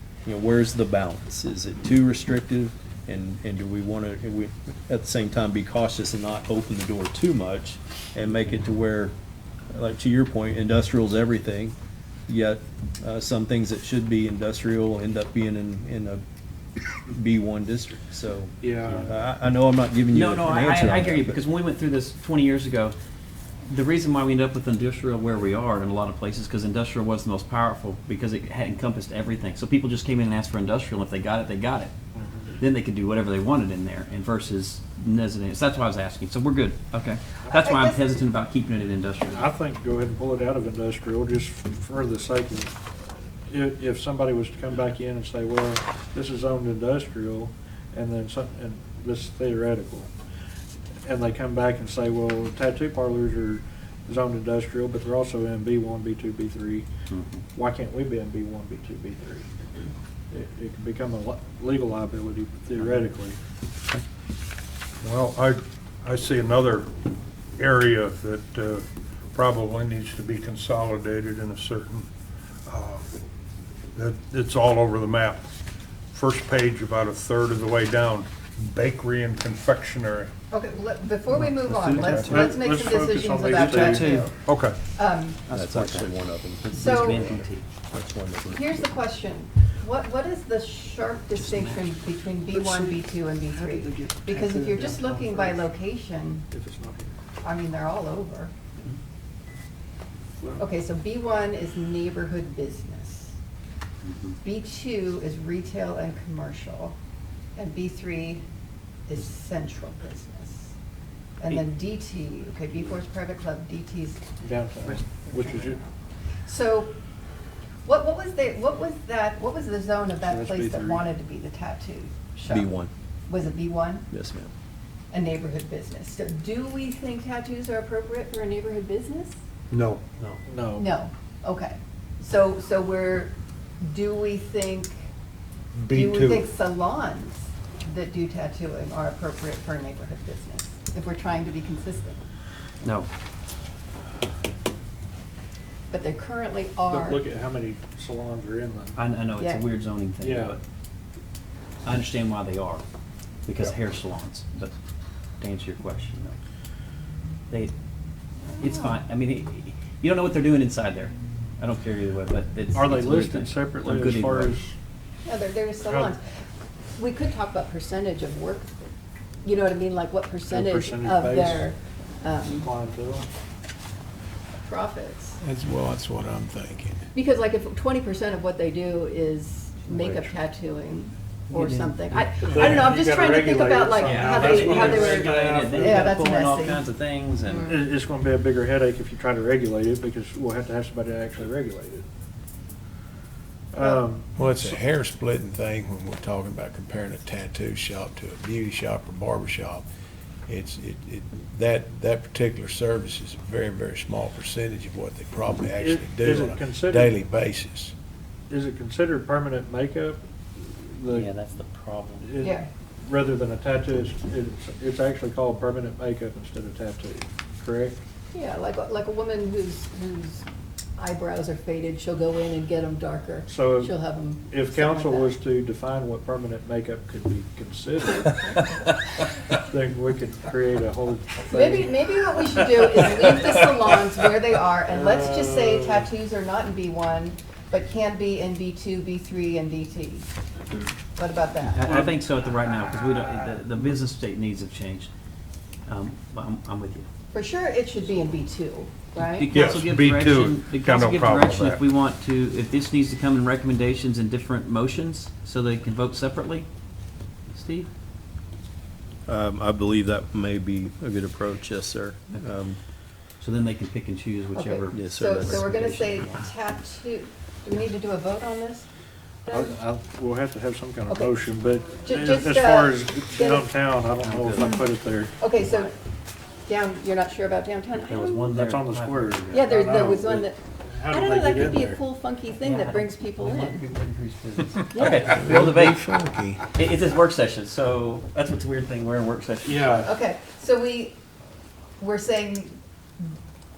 you know, where's the balance? Is it too restrictive? And, and do we want to, we, at the same time, be cautious and not open the door too much and make it to where, like to your point, industrial's everything, yet, uh, some things that should be industrial end up being in, in a B one district, so. Yeah. I, I know I'm not giving you No, an no, I, answer on I I hear that, you, but- because when we went through this twenty years ago, the reason why we ended up with industrial where we are in a lot of places, because industrial was the most powerful, because it had encompassed everything. So people just came in and asked for industrial, and if they got it, they got it. Then they could do whatever they wanted in there, and versus residential, so that's why I was asking, so we're good, okay. That's why I I'm guess- hesitant about keeping it in industrial. I think go ahead and pull it out of industrial, just for the sake of, if, if somebody was to come back in and say, well, this is owned industrial, and then some, and this is theoretical. And they come back and say, well, tattoo parlors are zoned industrial, but they're also in B one, B two, B three. Mhm. Why can't we be in B one, B two, B three? It, it could become a li- legal liability theoretically. Well, I, I see another area that uh, probably needs to be consolidated in a certain, uh, that, it's all over the map. First page, about a third of the way down, bakery and confectionery. Okay, well, let- before we move Let's do on, the let's, tattoo. let's make Let's some focus on decisions these about two. that Tattoo. too. Okay, Um, That's actually one of them. So- It's VNDT. That's one of them. here's the question. What, what is the sharp distinction between B one, B two, and B three? Because if you're just looking by location, If it's not here. I mean, they're all over. Okay, so B one is neighborhood business. B two is retail and commercial, and B three is central business. And then DT, okay, B four is private club, DT's Downtown, which is it. So, what, what was the, what was that, what was the zone of that That's place that B3. wanted to be the tattoo shop? B1. Was it B one? Yes, ma'am. A neighborhood business. So do we think tattoos are appropriate for a neighborhood business? no. No. No, okay. So, so we're, do we think, do we think B2. salons that do tattooing are appropriate for a neighborhood business? If we're trying to be consistent, No, but they currently But are. look at how many salons are in I, I know, it's Yeah. a weird zoning thing, Yeah. but I understand why they are, because Yeah. hair salons, but to answer your question, no. They, it's Oh. fine, I mean, it- you don't know what they're doing inside there, I don't care either way, but it's. the, are they it's a weird listed thing. I'm separately good as far either as, way. No, there, there are salons. We could talk about percentage of work, you know what I mean, like what percentage percentage of base. their um, clientele? profits. That's, well, that's what I'm thinking. Because like if twenty percent of what they do is makeup tattooing or Yeah. something, I, I don't know, I'm You just gotta trying to think regulate about it like somehow. how That's they, what how it they is. were. Regulated, then you Yeah, gotta that's pull in all messy. kinds of things and. It- It's gonna be a bigger headache if you try to regulate it, because we'll have to have somebody to actually regulate it. Um, Well, it's a hair splitting thing when we're talking about comparing a tattoo shop to a beauty shop or barber shop. It's, it, it, that, that particular service is a very, very small percentage of what they probably actually is do it on a considered- daily basis. is it considered permanent makeup? The- Yeah, that's the problem. it- Yeah. Rather than a tattoo, it's, it's, it's actually called permanent makeup instead of tattoo, correct? Yeah, like, a- like a woman whose, whose eyebrows are faded, she'll go in and get them darker. So She'll have them. If council was to define what permanent makeup could be considered, then we could create a whole thing. Maybe, maybe what we should do is leave the salons where they are, and let's just say tattoos are not in B1, but can be in B2, B3, and DT. What about that? I, I think so at the right now, because we don't, the, the business state needs have changed, um, but I'm, I'm with you. For sure, it should be in B2, The right? Yes, council give B two, direction, the got council no give problem with direction if that. we want to, if this needs to come in recommendations in different motions, so they can vote separately? Steve? Um, I believe that may be a good approach, yes, sir. Um, So then they can pick and choose whichever. Okay, Yes, So, sir, so we're gonna say recommendation. tattoo, do we need to do a vote on this? I- I- We'll have to have some kind of Okay. motion, but Ju- as just, as far uh, as get it- downtown, I don't know if I put it there. Okay, so down, you're not sure about downtown? There was one there. That's on the square. Yeah, there, I there know, was one that, but I How don't do know, they that get could in be a there? cool funky thing that brings people in. Okay, we'll debate. Funky. It, it's this work session, so that's what's a weird thing, we're in work session. Yeah, Okay, so we, we're saying